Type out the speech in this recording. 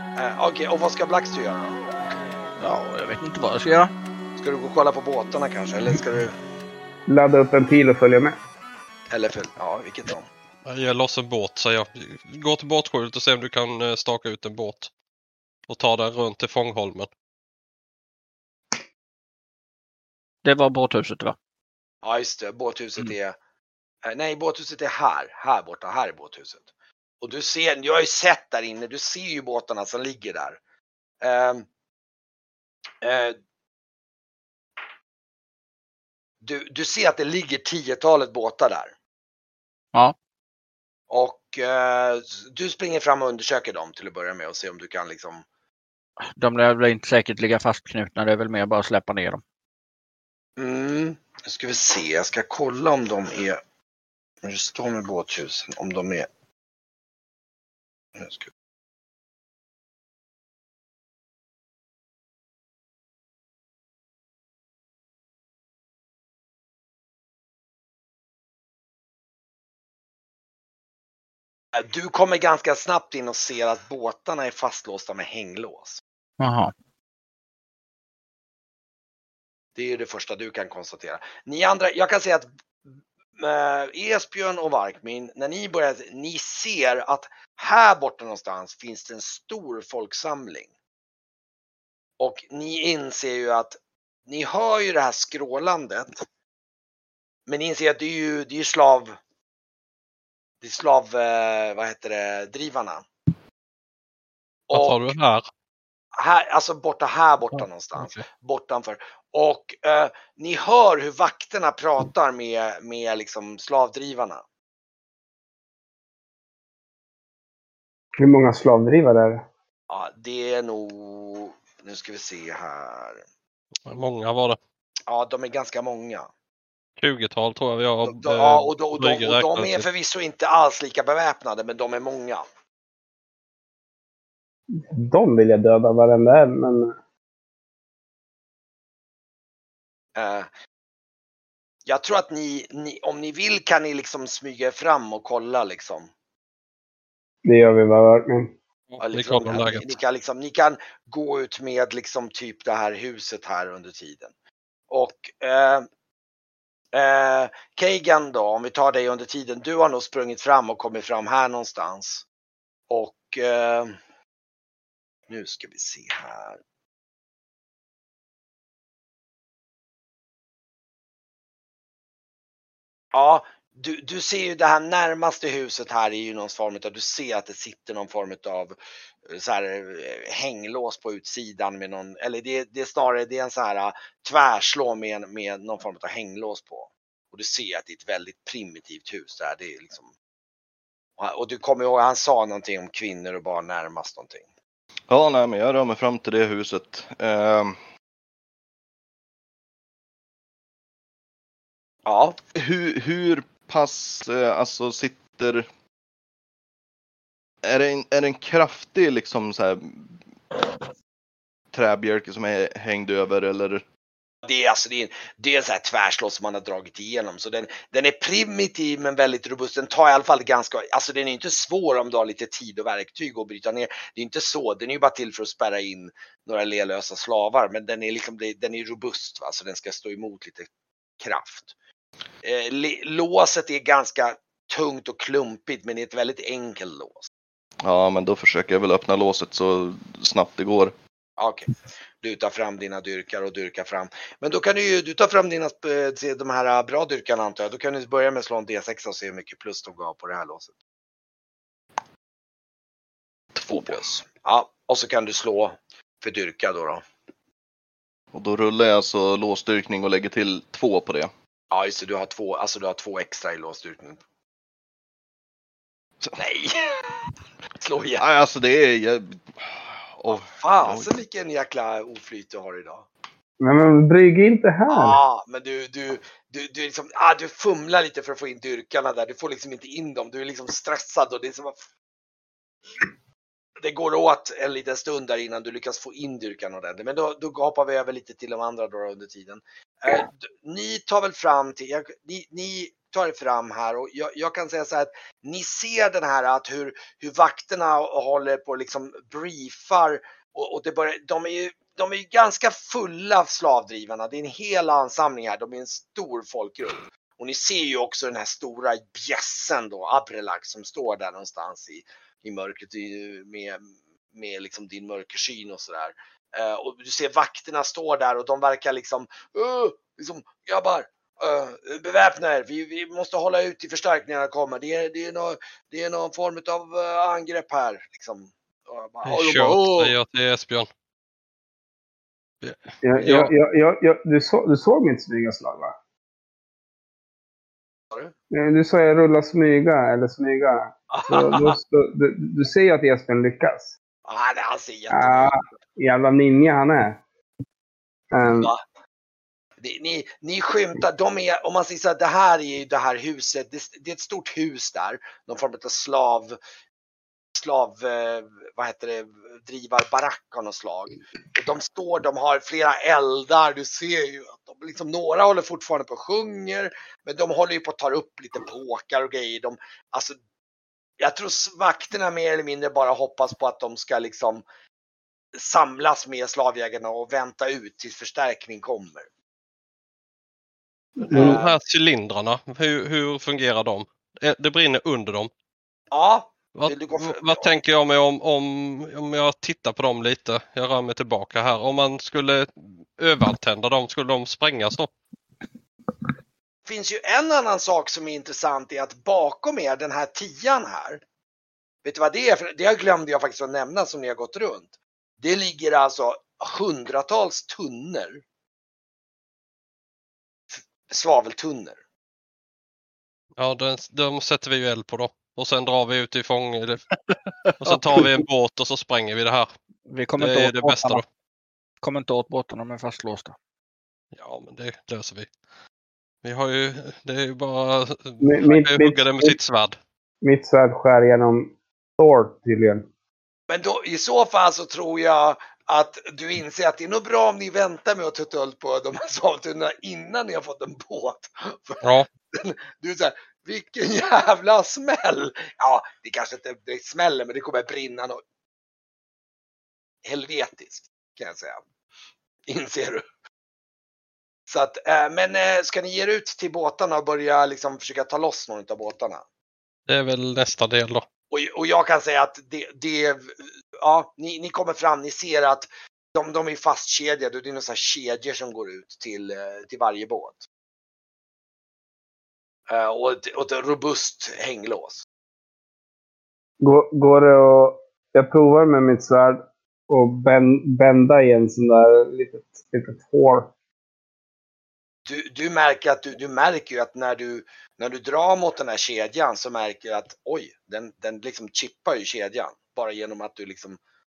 Eh, Okej, och vad ska Blackster göra då? Ja, jag vet inte vad jag ska göra. Ska du gå och kolla på båtarna kanske? Eller ska du... Ladda upp en pil och följa med. Eller för... Ja, vilket som. Jag ger loss en båt säger jag. Gå till båtskjulet och se om du kan eh, staka ut en båt. Och ta den runt till Fångholmen. Det var båthuset va? Ja, just det. Båthuset är... eh, Nej, båthuset är här. Här borta. Här är båthuset. Och du ser, jag har ju sett där inne, du ser ju båtarna som ligger där. Ehm, eh, du, du ser att det ligger tiotalet båtar där. Ja. Och eh, du springer fram och undersöker dem till att börja med och se om du kan liksom De lär väl inte säkert ligga fastknutna. Det är väl mer bara att släppa ner dem. Mm, nu ska vi se, jag ska kolla om de är, när det står med båthusen, om de är... Ska... Du kommer ganska snabbt in och ser att båtarna är fastlåsta med hänglås. Jaha. Det är det första du kan konstatera. Ni andra, jag kan säga att äh, Esbjörn och Varkmin, när ni börjar, ni ser att här borta någonstans finns det en stor folksamling. Och ni inser ju att ni hör ju det här skrålandet. Men ni inser att det är ju, det är slav, det är slav, eh, vad heter det, drivarna. Vad tar du här? Här, alltså borta här borta någonstans Okej. bortanför. Och eh, ni hör hur vakterna pratar med, med liksom slavdrivarna. Hur många slavdrivare är det? Ja, det är nog, nu ska vi se här. Många var det. Ja, de är ganska många. 20-tal tror jag vi har. De, de, ja, och, de, och, de, och de räknas är till. förvisso inte alls lika beväpnade, men de är många. De vill jag döda varenda en, men Eh, jag tror att ni, ni, om ni vill kan ni liksom smyga er fram och kolla liksom. det gör vi bara. Men Ja, liksom, ni, ni, kan liksom, ni kan gå ut med liksom typ det här huset här under tiden. Och eh, eh, Kagan då, om vi tar dig under tiden. Du har nog sprungit fram och kommit fram här någonstans. Och eh, nu ska vi se här. Ja, du, du ser ju det här närmaste huset här är ju någon form av, du ser att det sitter någon form av eh, så här eh, hänglås på utsidan med någon, eller det, det är snarare det är en så här eh, tvärslå med, med någon form av hänglås på. Och du ser att det är ett väldigt primitivt hus där. Det är liksom, och du kommer ihåg, han sa någonting om kvinnor och barn närmast någonting. Ja, nej, men jag rör mig fram till det huset. Ehm, Ja, hur, hur pass, eh, alltså sitter... Är det en, är det en kraftig liksom så här träbjälke som är hängd över eller? Det är alltså det är, en- det är en sån här tvärslås som man har dragit igenom. Så den, den är primitiv men väldigt robust. Den tar i alla fall ganska, alltså den är inte svår om du har lite tid och verktyg att bryta ner. Det är inte så, den är ju bara till för att spärra in några lelösa slavar. Men den är liksom, den är robust va, så den ska stå emot lite kraft. Eh, låset är ganska tungt och klumpigt men det är ett väldigt enkelt lås. Ja, men då försöker jag väl öppna låset så snabbt det går. Okej, du tar fram dina dyrkar och dyrkar fram. Men då kan du ju, du tar fram dina, eh, de här bra dyrkarna antar jag. Då kan du börja med att slå en D6 och se hur mycket plus de gav på det här låset. Två plus. Ja, och så kan du slå för dyrka då. då. Och då rullar jag alltså låsstyrkning och lägger till två på det. Ja, just det, du har två, alltså du har två extra i låsstyrkning. Nej! Slå igen. Nej, alltså det är... Jag... Åh, Fasen vilken jäkla oflyt du har idag. Nej, men brygg inte här. Ja, men du, du, du, du, liksom, ah, du fumlar lite för att få in dyrkarna där. Du får liksom inte in dem. Du är liksom stressad och det är som att det går åt en liten stund där innan du lyckas få in dyrkan ordentligt. Men då, då hoppar vi över lite till de andra då under tiden. Eh, ni tar väl fram till, jag, ni, ni tar er fram här och jag, jag kan säga så här att ni ser den här att hur, hur vakterna håller på och liksom briefar och, och det börjar, de är ju de är ju ganska fulla av slavdrivarna. Det är en hel ansamling här. De är en stor folkgrupp. Och ni ser ju också den här stora bjässen då, Abrelak som står där någonstans i, i mörkret med, med liksom din mörkersyn och sådär. Eh, och du ser vakterna står där och de verkar liksom, Uh, liksom grabbar, uh, beväpna er, vi, vi måste hålla ut till förstärkningarna kommer. Det är, det är, nå, det är någon form av eh, angrepp här. Liksom. Och jag bara, och jag till Esbjörn. Ja. jag, jag, jag, du, så, du såg mitt smygaslag va? Sa du? Du sa jag rulla smyga eller smyga. Så, då, då, du, du ser ju att Esbjörn lyckas. Ah, det han ser jättebra Ja, jävla ninja han är. Ja. Det, ni, ni skymtar, de är, om man säger så här, det här är ju det här huset, det, det är ett stort hus där, någon form av slav, slav, eh, vad heter det, drivarbarack av något slag. Och de står, de har flera eldar, du ser ju att de liksom, några håller fortfarande på och sjunger, men de håller ju på att ta upp lite påkar och grejer. De, alltså, jag tror vakterna mer eller mindre bara hoppas på att de ska liksom samlas med slavjägarna och vänta ut tills förstärkning kommer. De här cylindrarna, hur, hur fungerar de? Eh, Det brinner under dem. Ja, Vad, vad tänker jag mig om, om, om jag tittar på dem lite? Jag rör mig tillbaka här. Om man skulle övertända dem, skulle de sprängas då? finns ju en annan sak som är intressant är att bakom er, den här tian här. Vet du vad det är? Det glömde jag faktiskt att nämna som ni har gått runt. Det ligger alltså hundratals tunnor. Svaveltunnor. Ja, de, de sätter vi ju eld på då. Och sen drar vi ut i fång. Och sen tar vi en båt och så spränger vi det här. Vi kommer Det inte är åt det bästa då. Kommer inte åt båtarna med fastlåsta. Ja, men det löser vi. Vi har ju, det är ju bara, Min- mitt- mitt- hugga det med sitt svärd. mitt svärd skär genom Thor tydligen. Men då, i så fall så tror jag att du inser att det är nog bra om ni väntar med att ta tull på de här svaveltunnorna innan ni har fått en båt. Ja, Du här, vilken jävla smäll! Ja, det kanske inte det smäller, men det kommer brinna något helvetiskt kan jag säga. Inser du? Så att, eh, men eh, ska ni ge er ut till båtarna och börja liksom försöka ta loss någon av båtarna? det är väl nästa del då. Och, och jag kan säga att det, det ja, ni, ni kommer fram, ni ser att de, de är fastkedjade och det är några kedjor som går ut till, eh, till varje båt. Eh, och, ett, och ett robust hänglås. Går, går det att... Jag provar med mitt svärd och bän, bända i en sån där litet, litet hål. Du, du märker att du, du märker ju att när du, när du drar mot den här kedjan så märker du att oj, den, den liksom chippar ju kedjan. Bara genom att du liksom